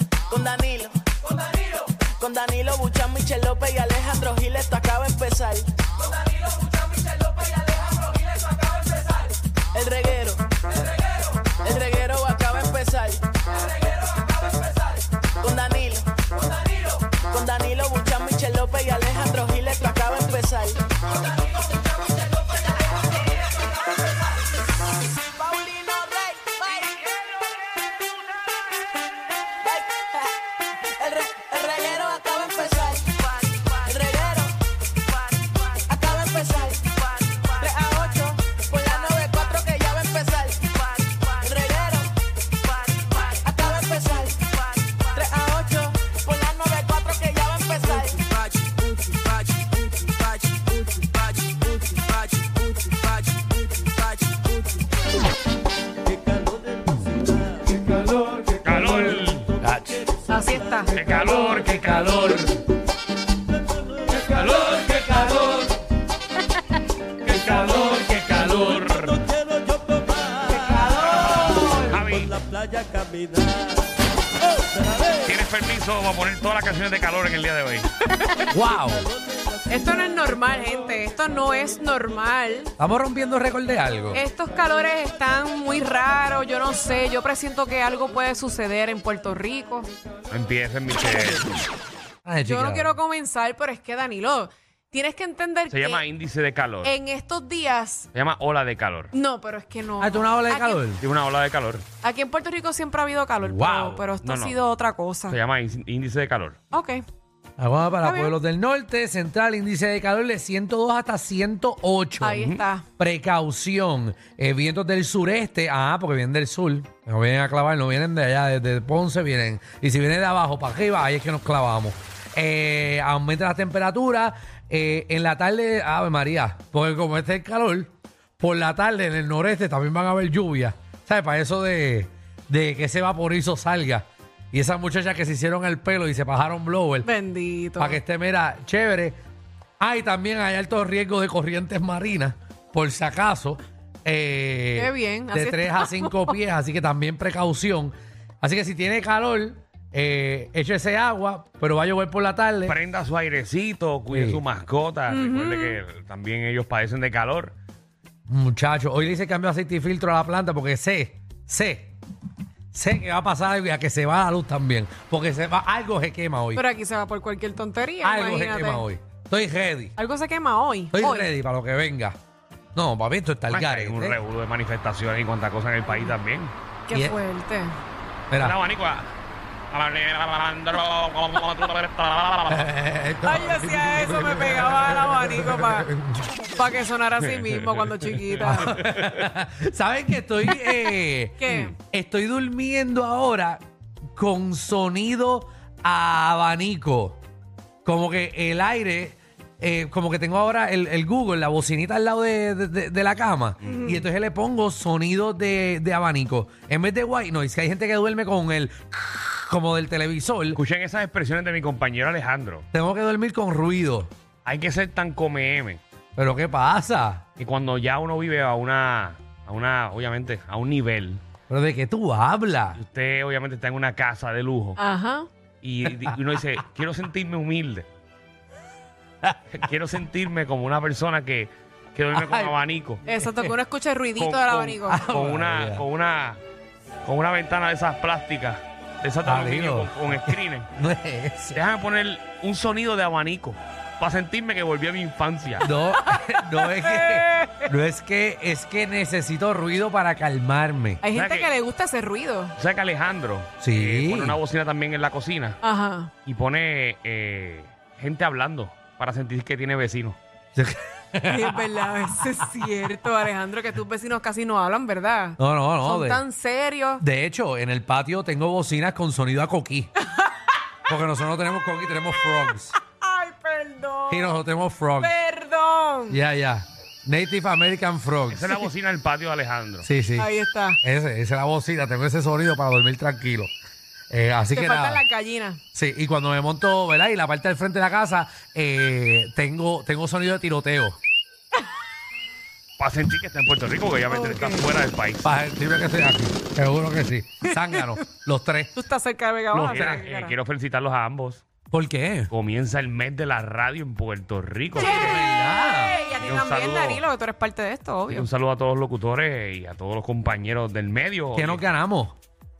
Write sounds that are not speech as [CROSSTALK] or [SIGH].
Con Danilo. Con Danilo. Con Danilo Buchan, Michel López y Alejandro Gil, esto acaba de empezar. Con Danilo Buchan, Michel López y Alejandro Gil, esto acaba de empezar. El reguero. El reguero. El reguero acaba de empezar. El reguero acaba de empezar. Con Danilo. Con Danilo. Con Danilo Buchan, Michel López y Alejandro Gil, esto acaba de empezar. Con Danilo Buchan, Michel López y Alejandro Gil, esto acaba de empezar. Paulino Rey. El, re- el reguero acaba de empezar. El reguero acaba de empezar. 3 a 8 por la 94 que ya va a empezar. El reguero acaba de empezar. 3 a 8 por la 94 que ya va a empezar. Calor, Así está. qué calor, qué calor. Qué calor, qué calor. Qué calor, qué calor. Javi, tienes permiso para poner todas las canciones de calor en el día de hoy. ¡Wow! Esto no es normal, gente. Esto no es normal. Estamos rompiendo récord de algo. Estos calores están muy raros. Yo no sé. Yo presiento que algo puede suceder en Puerto Rico. Empiecen, Michelle. Ay, Yo chica. no quiero comenzar, pero es que Danilo, tienes que entender Se que llama índice de calor. en estos días. Se llama ola de calor. No, pero es que no. Ah, ¿tú una ola de Aquí- calor? Tiene una ola de calor. Aquí en Puerto Rico siempre ha habido calor, Wow. pero, pero esto No, ha no. sido otra cosa. Se llama in- índice de calor. Ok. Ah, Vamos para Está bien. pueblos del norte, central, índice de calor de 102 hasta 108. Ahí está. Precaución, eh, vientos del sureste, ah, porque vienen del sur, no vienen a clavar, no vienen de allá, desde Ponce vienen. Y si vienen de abajo para arriba, ahí es que nos clavamos. Eh, aumenta las temperaturas, eh, en la tarde, Ave María, porque como este es el calor, por la tarde en el noreste también van a haber lluvias, ¿sabes? Para eso de, de que ese vaporizo salga. Y esas muchachas que se hicieron el pelo y se bajaron blower, Bendito. para que esté, mira, chévere. Hay también hay altos riesgos de corrientes marinas, por si acaso. eh, Qué bien, De así 3 a 5 pies, así que también precaución. Así que si tiene calor, eh, échese agua, pero va a llover por la tarde. Prenda su airecito, cuide Sí. su mascota. Recuerde que también ellos padecen de calor. Muchachos, hoy le hice cambio de aceite y filtro a la planta porque sé, sé, sé que va a pasar algo y a que se va la luz también. Porque se va, algo se quema hoy. Pero aquí se va por cualquier tontería. algo se imagínate. quema hoy. Estoy ready. Algo se quema hoy. Estoy hoy. ready para lo que venga. No, papi, esto está el Hay un garete. revuelo de manifestaciones y cuantas cosas en el país también. Qué Y es- fuerte. Mira. El abanico, ah. [LAUGHS] Ay, yo hacía eso, me pegaba al abanico para que sonara así mismo cuando chiquita. [LAUGHS] ¿Saben que estoy eh, ¿Qué? estoy durmiendo ahora con sonido a abanico? Como que el aire, eh, como que tengo ahora el, el Google, la bocinita al lado de, de- de- de la cama. Y entonces le pongo sonido de, de abanico. En vez de white noise, que hay gente que duerme con el [LAUGHS] como del televisor. Escuchen esas expresiones de mi compañero Alejandro. Tengo que dormir con ruido. Hay que ser tan come ¿Pero qué pasa? que cuando ya uno vive a una, a una, obviamente, a un nivel, ¿Pero de qué tú hablas? usted obviamente está en una casa de lujo Ajá. y, di- y uno [LAUGHS] dice, quiero sentirme humilde. [LAUGHS] Quiero sentirme como una persona que, que duerme con Ay. abanico. Exacto, que uno escuche el ruidito con, del abanico. con- Ah, con una, María. con una con una ventana de esas plásticas, de esas de aluminio Danilo. con, con screening. No es eso. Déjame poner un sonido de abanico para sentirme que volví a mi infancia. No, [LAUGHS] no es que, no es que, es que necesito ruido para calmarme. Hay O sea gente que- que le gusta ese ruido. O sea que Alejandro Sí. eh, pone una bocina también en la cocina Ajá. y pone eh, gente hablando para sentir que tiene vecinos. Y es verdad, eso es cierto, Alejandro, que tus vecinos casi no hablan, ¿verdad? No, no, no. Son De, tan serios. de hecho, en el patio tengo bocinas con sonido a coquí. Porque nosotros no tenemos coquí, tenemos frogs. Ay, perdón. Y nosotros tenemos frogs. Perdón. Ya, ya. Native American frogs. Esa es la bocina del patio de Alejandro. Sí, sí. Ahí está. Ese- esa es la bocina. Tengo ese sonido para dormir tranquilo. Eh, así Te que faltan nada. las gallinas. Sí, y cuando me monto, ¿verdad? Y la parte del frente de la casa, eh, tengo, tengo sonido de tiroteo. para sentir que está en Puerto Rico, que obviamente está fuera del país. Para decirme que estoy aquí. Seguro que sí. Zángano, los tres. Tú estás cerca de Vega Los- Baja. mira, ¿sabes qué eh, carajo? quiero felicitarlos a ambos. ¿Por qué? Comienza el mes de la radio en Puerto Rico. ¿Verdad? Ey, y a ti Y un también, saludo. Danilo, que tú eres parte de esto, Y obvio. Un saludo a todos los locutores y a todos los compañeros del medio. ¿Qué nos ganamos?